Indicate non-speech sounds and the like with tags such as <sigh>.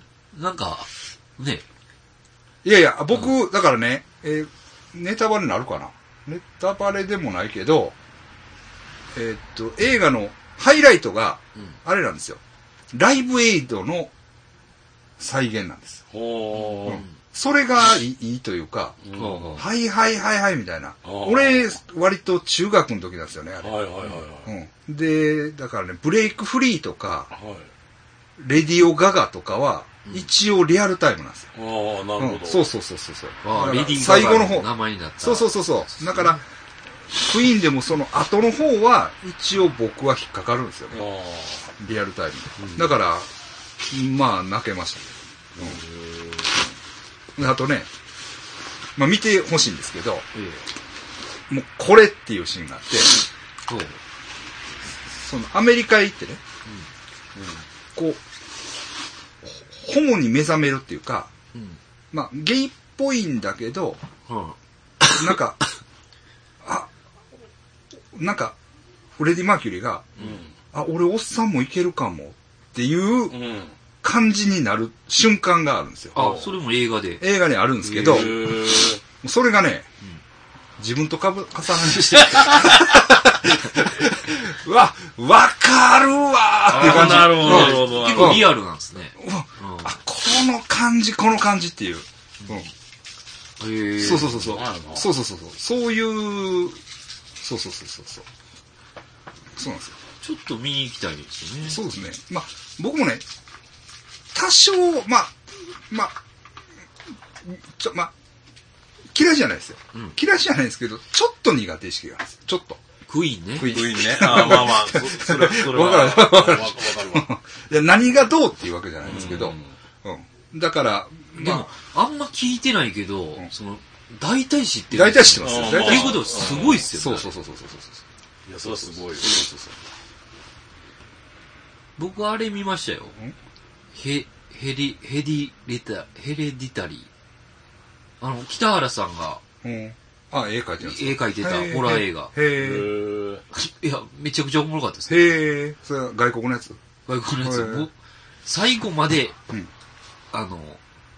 なんか、ね、いやいや、僕、だからね、えーネタバレになるかなネタバレでもないけど、えーっと、映画のハイライトが、うん。あれなんですよ。ライブエイドの再現なんですよ。ほー。それがいいいいというか、うんほうはほはいはいはいはいみたいな。あー俺、割と中学の時なんですよね、あいれ。はいはいはい。うん、で、だからね、ブレイクフリーとか、はい。レディオガガとかは、うん一応リアルタイムなんですよ。ああ、なうるんほど。そうそうそうそうそう。ああ、だからレディー最後のガガ方。名前になった。そうそうそうそう。だから、クイーンでもその後の方は、一応僕は引っかかるんですよあね。あ。リアルタイムうんで。だから、まあ、泣けました。であとね、まあ見てほしいんですけど、ええ。もうこれっていうシーンがあって、そう。そのアメリカへ行ってね、こう、ホモに目覚めるっていうか、うん。まあゲイっぽいんだ <laughs> けど、はなんか、あ、なんか、フレディ・マーキュリーが、う。あ、俺おっさんもいけるかもっていうんうん。感じになる瞬間があるんですよ。あ、あそれも映画で。映画にあるんですけへ、どーそれがね、ん自分とかぶ、重な <laughs> りして。うわ、わかるわーっていう感じ。あなるほどなるほど結構リアルなんですね。うんうわうん。あ、この感じ、この感じっていう。うんへえ。そうそうそうそうなるほ。どそうそうそうそう。そういう、そうそうそうそうそう。そうなんですよ。ちょっと見に行きたいですね。そうですね。まあ、僕もね、多少、まあ、まあ、ちょ、まあ、嫌いじゃないですよ。うん嫌いじゃないですけど、ちょっと苦手意識があるんですよ。ちょっと。クイーンね。クイーンクイーンね。あーまあまあ、そそれ、それは。わかるわかるわわかるわ。いや何がどうっていうわけじゃないんですけうどん、うん。だから、でもま、あんま聞いてないけど、んその、大体知ってあ、る。大体知ってまますよあ。ー大体とい知っうこてとまはすごいっすす。よそうね。そうそうそうそうそう。いや、それはすごいよ。そうそう僕あれ見ましたよん。ヘ、ヘリ、ヘリレタ、ヘレディタリー。あの、北原さんがそう。うん。あ、絵描いてるんです絵描いてたホラー映画。へへーいや、めちゃくちゃおもろかったですえ。ね。へえ。それは外国のやつ外国のやつへーもう。最後まで、うんあの、